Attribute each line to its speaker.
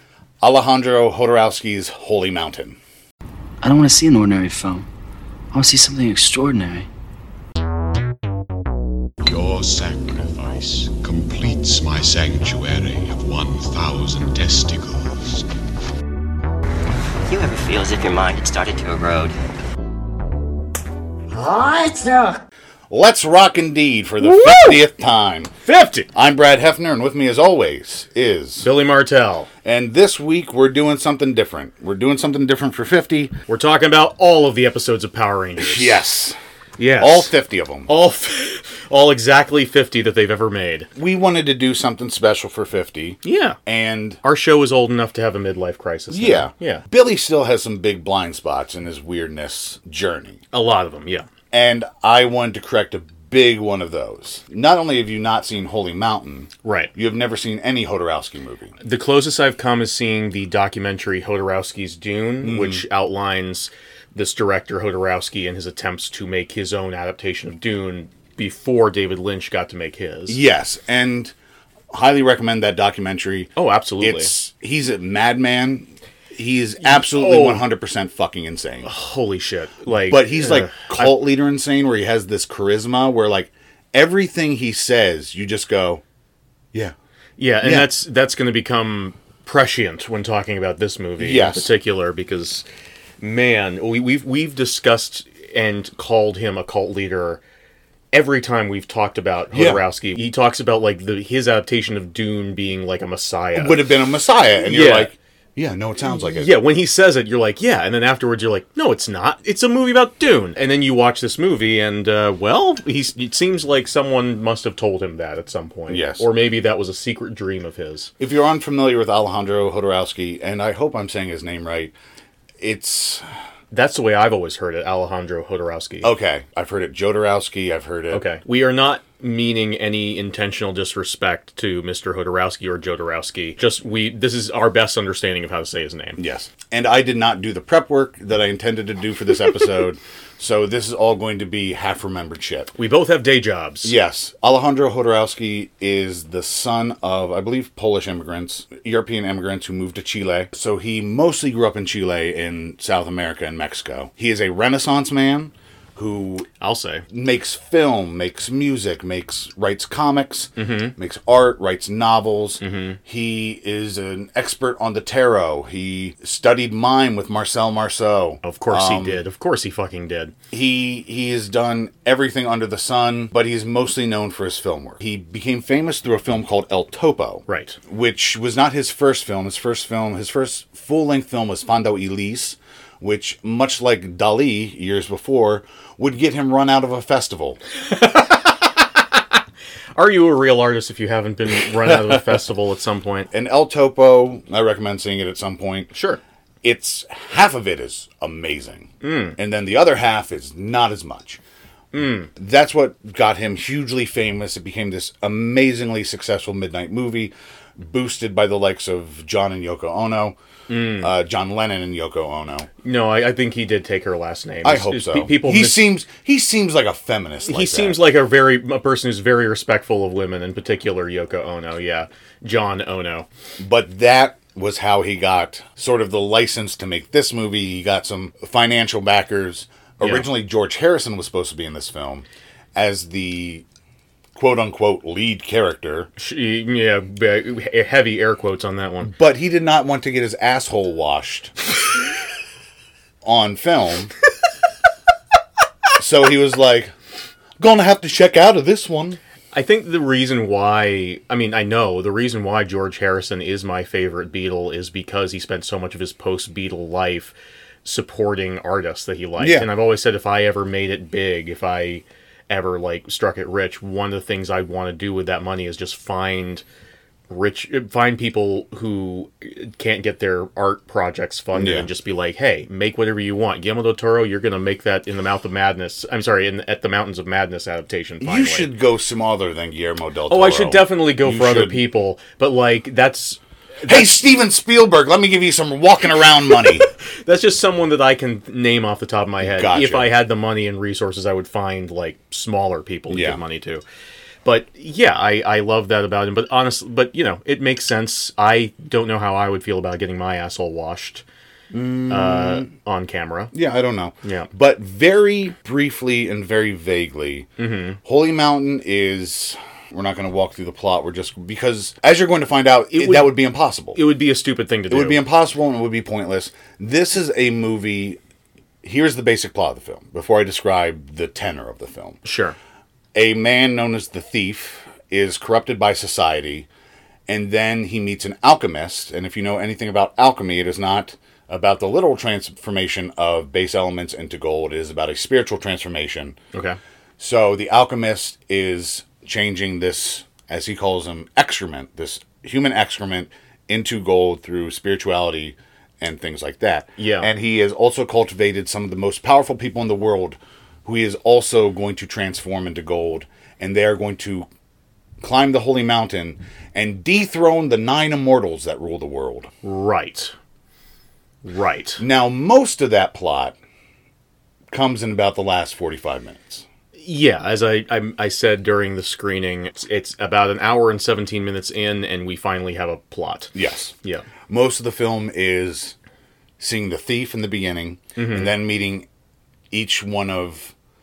Speaker 1: Alejandro Hodorowski's Holy Mountain.
Speaker 2: I don't want to see an ordinary film. I want to see something extraordinary.
Speaker 3: Your sacrifice completes my sanctuary of 1,000 testicles.
Speaker 4: Do you ever feel as if your mind had started to erode?
Speaker 1: Let's rock indeed for the 50th time.
Speaker 5: 50.
Speaker 1: I'm Brad Hefner, and with me, as always, is.
Speaker 5: Billy Martell.
Speaker 1: And this week, we're doing something different. We're doing something different for 50.
Speaker 5: We're talking about all of the episodes of Power Rangers.
Speaker 1: Yes.
Speaker 5: Yes.
Speaker 1: All 50 of them.
Speaker 5: all, f- all exactly 50 that they've ever made.
Speaker 1: We wanted to do something special for 50,
Speaker 5: Yeah.
Speaker 1: and
Speaker 5: Our show is old enough to have a midlife crisis. now.
Speaker 1: Yeah.
Speaker 5: Yeah.
Speaker 1: Billy still has some big blind spots in his weirdness journey.
Speaker 5: A lot of them, yeah.
Speaker 1: And I wanted to correct a big one of those. Not only have you not seen Holy Mountain,
Speaker 5: Right.
Speaker 1: you have never seen any Hodorowski movie.
Speaker 5: The closest I've come is seeing the documentary Hodorowski's Dune,
Speaker 1: Mm-hmm.
Speaker 5: which outlines this director Hodorowski and his attempts to make his own adaptation of Dune before David Lynch got to make his.
Speaker 1: Yes, and highly recommend that documentary.
Speaker 5: Oh, absolutely.
Speaker 1: It's he's a madman. He's absolutely
Speaker 5: Oh.
Speaker 1: 100% fucking insane.
Speaker 5: Holy shit. Like
Speaker 1: But he's like
Speaker 5: uh,
Speaker 1: cult leader insane where he has this charisma where like everything he says you just go, yeah.
Speaker 5: Yeah, and
Speaker 1: Yeah.
Speaker 5: that's that's going to become prescient when talking about this movie
Speaker 1: Yes.
Speaker 5: in particular because man, we, we've we've discussed and called him a cult leader every time we've talked about
Speaker 1: Yeah.
Speaker 5: Hodorowski. He talks about like the his adaptation of Dune being like a messiah.
Speaker 1: Would have been a messiah and you're
Speaker 5: Yeah.
Speaker 1: like, yeah, no it sounds like it.
Speaker 5: yeah, when he says it, you're like, yeah, and then afterwards you're like, no, it's not. It's a movie about Dune. And then you watch this movie, and uh, well, he's, it seems like someone must have told him that at some point.
Speaker 1: Yes.
Speaker 5: or maybe that was a secret dream of his.
Speaker 1: If you're unfamiliar with Alejandro Hodorowski, and I hope I'm saying his name right, it's
Speaker 5: That's the way I've always heard it, Alejandro Hodorowski.
Speaker 1: okay. I've heard it Jodorowsky. I've heard it.
Speaker 5: Okay. Oh. We are not meaning any intentional disrespect to Mr. Hodorowski or Jodorowsky. Just we this is our best understanding of how to say his name.
Speaker 1: Yes. And I did not do the prep work that I intended to do for this episode, so this is all going to be half remembered shit.
Speaker 5: We both have day jobs.
Speaker 1: Yes, Alejandro Hodorowski is the son of, I believe, Polish immigrants, European immigrants who moved to Chile. So he mostly grew up in Chile, in South America, and Mexico. He is a Renaissance man who
Speaker 5: I'll say.
Speaker 1: makes film, makes music, makes writes comics, makes art, writes novels. He is an expert on the tarot. He studied mime with Marcel Marceau.
Speaker 5: Of course
Speaker 1: Um,
Speaker 5: he did. Of course he fucking did.
Speaker 1: He he has done everything under the sun, but he's mostly known for his film work. He became famous through a film called El Topo,
Speaker 5: Right.
Speaker 1: Which was not his first film. His first film, his first full length film was Fondo Elise, which, much like Dali years before, would get him run out of a festival.
Speaker 5: Are you a real artist if you haven't been run out of a festival at some point?
Speaker 1: And El Topo, I recommend seeing it at some point.
Speaker 5: Sure.
Speaker 1: It's half of it is amazing,
Speaker 5: Hmm.
Speaker 1: and then the other half is not as much. That's what got him hugely famous. It became this amazingly successful midnight movie, boosted by the likes of John and Yoko Ono,
Speaker 5: Hmm.
Speaker 1: uh, John Lennon and Yoko Ono.
Speaker 5: No, I, I think he did take her last name.
Speaker 1: I
Speaker 5: It's-
Speaker 1: hope
Speaker 5: it's-
Speaker 1: so.
Speaker 5: pe- People
Speaker 1: he
Speaker 5: mis-
Speaker 1: seems he seems like a feminist. Like
Speaker 5: he seems like a very a person who's very respectful of women, in particular Yoko Ono. Yeah, John Ono.
Speaker 1: but that was how he got sort of the license to make this movie. He got some financial backers.
Speaker 5: Yeah.
Speaker 1: Originally, George Harrison was supposed to be in this film as the quote unquote lead character,
Speaker 5: She, yeah, be- he- heavy air quotes on that one.
Speaker 1: but he did not want to get his asshole washed on film. so he was like, gonna have to check out of this one.
Speaker 5: I think the reason why, I mean, I know the reason why George Harrison is my favorite Beatle is because he spent so much of his post Beatle life supporting artists that he liked.
Speaker 1: Yeah.
Speaker 5: And I've always said if I ever made it big, if I ever like struck it rich, one of the things I'd want to do with that money is just find rich find people who can't get their art projects funded
Speaker 1: Yeah.
Speaker 5: and just be like hey make whatever you want guillermo del toro you're gonna make that in the mouth of madness i'm sorry in at the mountains of madness adaptation finally.
Speaker 1: You should go smaller than Guillermo del Toro.
Speaker 5: Oh, I should Oh, definitely go
Speaker 1: You
Speaker 5: for other
Speaker 1: should.
Speaker 5: people, but like that's
Speaker 1: Hey, Steven Spielberg, let me give you some walking around money.
Speaker 5: That's just someone that I can name off the top of my head.
Speaker 1: Gotcha.
Speaker 5: If I had the money and resources, I would find like smaller people to
Speaker 1: Yeah.
Speaker 5: give money to. But yeah, I, I love that about him. But honestly, but you know, it makes sense. I don't know how I would feel about getting my asshole washed
Speaker 1: Mm.
Speaker 5: uh, on camera.
Speaker 1: yeah, I don't know.
Speaker 5: Yeah.
Speaker 1: But very briefly and very vaguely,
Speaker 5: Mm-hmm.
Speaker 1: Holy Mountain is. We're not going to walk through the plot. We're just. Because, as you're going to find out, it
Speaker 5: would-
Speaker 1: that would be impossible.
Speaker 5: It would be a stupid thing to do.
Speaker 1: It would be impossible and it would be pointless. This is a movie. Here's the basic plot of the film before I describe the tenor of the film.
Speaker 5: sure.
Speaker 1: A man known as the Thief is corrupted by society, and then he meets an alchemist. And if you know anything about alchemy, it is not about the literal transformation of base elements into gold, it is about a spiritual transformation.
Speaker 5: Okay.
Speaker 1: So the alchemist is changing this, as he calls them, excrement, this human excrement, into gold through spirituality and things like that.
Speaker 5: Yeah.
Speaker 1: And he has also cultivated some of the most powerful people in the world who he is also going to transform into gold. And they are going to climb the holy mountain and dethrone the nine immortals that rule the world.
Speaker 5: Right. Right.
Speaker 1: Now, most of that plot comes in about the last 45 minutes.
Speaker 5: Yeah, as I, I I said during the screening, it's, it's about an hour and seventeen minutes in, and we finally have a plot.
Speaker 1: Yes.
Speaker 5: Yeah.
Speaker 1: most of the film is seeing the thief in the beginning and then meeting each one of